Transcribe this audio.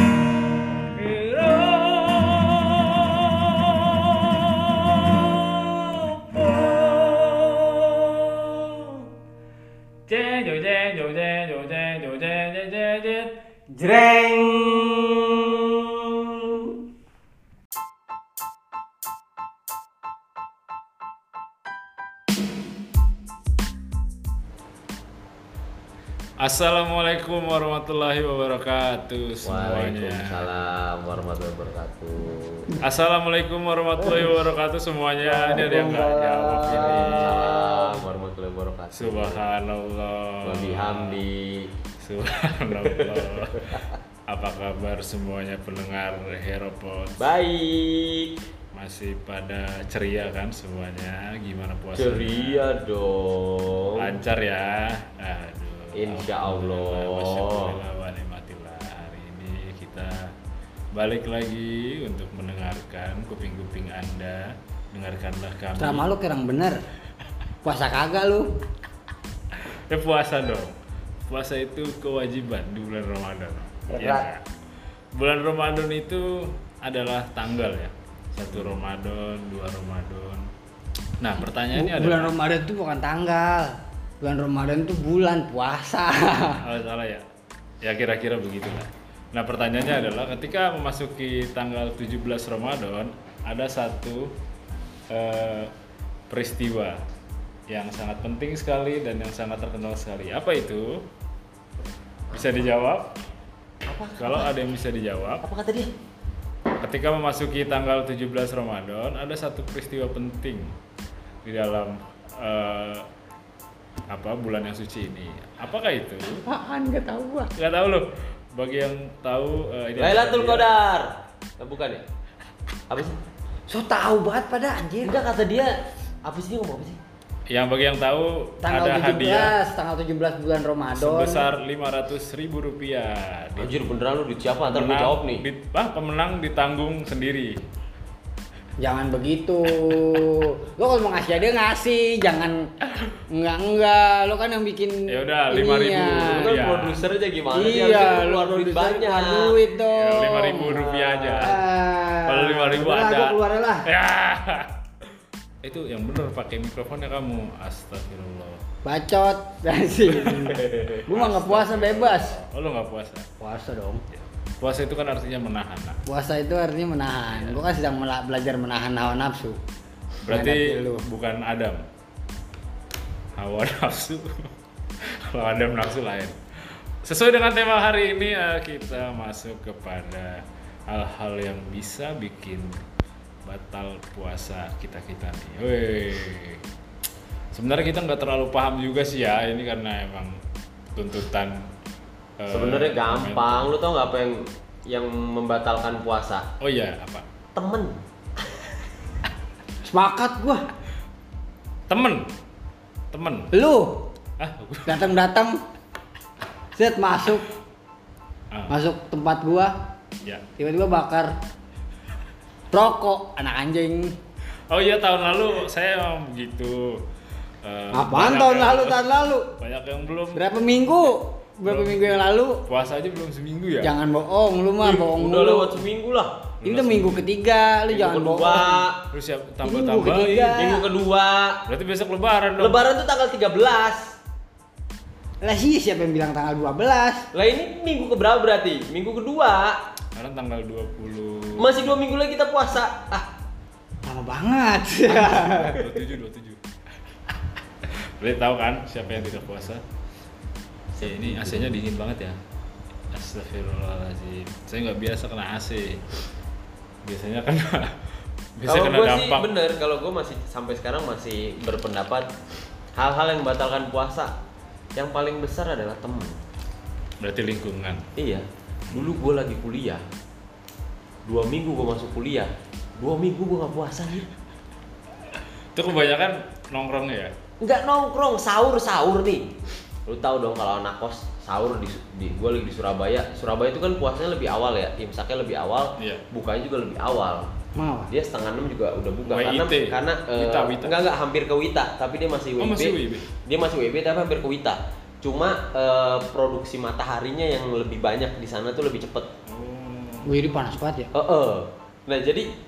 Jeng jeng jeng jeng jeng jeng jeng jeng jeng jeng jeng jeng Jreng Assalamualaikum warahmatullahi wabarakatuh semuanya. Waalaikumsalam warahmatullahi wabarakatuh. Assalamualaikum warahmatullahi wabarakatuh semuanya. Ini ada yang nggak Ya jawab ini. Waalaikumsalam warahmatullahi wabarakatuh. Subhanallah. Wa bihamdi. Subhanallah. Apa kabar semuanya pendengar Heropod? Baik. Masih pada ceria kan semuanya? Gimana puasanya? Ceria dong. Lancar ya. Aduh. Insya Allah. Alhamdulillah, wasyukurillah, wa ni'matillah. Hari ini kita balik lagi untuk mendengarkan kuping-kuping Anda. Dengarkanlah kami. Drama lu kurang bener. Puasa kagak lu. Ya puasa dong. Puasa itu kewajiban di bulan Ramadan. Berat. Iya nggak? Bulan Ramadan itu adalah tanggal ya. Satu Ramadan, dua Ramadan. Nah pertanyaannya Bu- adalah bulan Ramadan tuh bukan tanggal. Bulan Ramadan tuh bulan puasa. Oh, salah ya. Ya kira-kira begitulah. Nah, pertanyaannya adalah ketika memasuki tanggal 17 Ramadan, ada satu eh, peristiwa yang sangat penting sekali dan yang sangat terkenal sekali. Apa itu? Bisa dijawab? Kalau ada yang bisa dijawab. Apa kata dia? Ketika memasuki tanggal 17 Ramadan, ada satu peristiwa penting di dalam eh, apa bulan yang suci ini. Apakah itu? Apaan gak tahu gua. Gak tahu loh. Bagi yang tahu eh, ini apa Lailatul dia? Qadar. Eh, bukan ya? Apa sih? So tahu banget pada anjir. Enggak kata dia. Apa sih dia ngomong apa sih? Yang bagi yang tahu ada Tanggal 17, hadiah tanggal 17 bulan Ramadan. sebesar 500 ribu rupiah. Di- Anjir beneran lu duit siapa? Ntar gue jawab nih. di- ah, pemenang ditanggung sendiri. Jangan begitu. Lo kalau mau ngasih dia ngasih, jangan enggak enggak. Lo kan yang bikin Ya udah, 5.000. ininya. Lu kan Iya. produser aja gimana sih? Iya, Harusnya lu lo keluar duit banyak. duit Ya, dong. 5.000 rupiah aja. Ah. Kalau 5.000 Udah lah, ada. gua keluarin lah. Ya. Itu yang bener pakai mikrofonnya kamu. Astagfirullah. bacot dan sih gue mah nggak puasa bebas Oh, lu nggak puasa. puasa dong Puasa itu kan artinya menahan. Nak. puasa itu artinya menahan gue kan sedang mela- belajar menahan hawa nafsu Berarti Menghadapi lu bukan Adam. Hawa nafsu. Kalau Adam nafsu lain. Sesuai dengan tema hari ini eh, kita masuk kepada hal-hal yang bisa bikin batal puasa kita kita nih. Woi. Sebenarnya kita nggak terlalu paham juga sih ya ini karena emang tuntutan. eh, Sebenarnya gampang. Lu tau nggak apa yang yang membatalkan puasa? Oh iya apa? Temen. sepakat gue Temen. Temen. lu Ah, datang datang set masuk ah, masuk tempat gua ya. tiba-tiba bakar rokok anak anjing Oh iya tahun lalu saya emang begitu. Eh, apaan banyak tahun yang- lalu tahun lalu Banyak yang belum berapa minggu berapa Belum. minggu yang lalu puasa aja belum seminggu ya. jangan bohong lu mah Ih, bohong udah mulu. lewat seminggu lah. ini udah minggu ketiga lu Minggu jangan kedua, Iya, bohong Terus siap minggu tambah-tambahin. ketiga. minggu kedua. Berarti besok lebaran dong. Lebaran tuh tanggal 13. Lah sih siapa yang bilang tanggal 12? Lah ini minggu keberapa berarti? Minggu kedua. Lebaran tanggal 20. Masih dua minggu lagi kita puasa. Ah, Lama banget. 27 27. Berarti tahu kan siapa yang tidak puasa? Ya, ini AC-nya dingin banget ya. Astagfirullahaladzim. Saya nggak biasa kena AC. Biasanya kena biasanya kalau kena gue sih dampak. bener, kalau gue masih sampai sekarang masih berpendapat hal-hal yang membatalkan puasa yang paling besar adalah temen. Berarti lingkungan. Iya, dulu gue lagi kuliah. Dua minggu gue masuk kuliah. Dua minggu gue gak puasa nih. Itu kebanyakan nongkrong ya. nggak nongkrong sahur sahur nih lu tahu dong kalau anak kos sahur di, di gue lagi di Surabaya Surabaya itu kan puasanya lebih awal ya imsaknya lebih awal Iya. bukanya juga lebih awal Mau. dia setengah enam juga udah buka WIT. karena karena eh, Wita, Wita. nggak nggak hampir ke Wita tapi dia masih WIB, Oh, masih WIB. dia masih WIB tapi hampir ke Wita cuma eh, produksi mataharinya yang lebih banyak di sana tuh lebih cepet Oh. Wih, ini panas banget Eh, ya. eh. nah jadi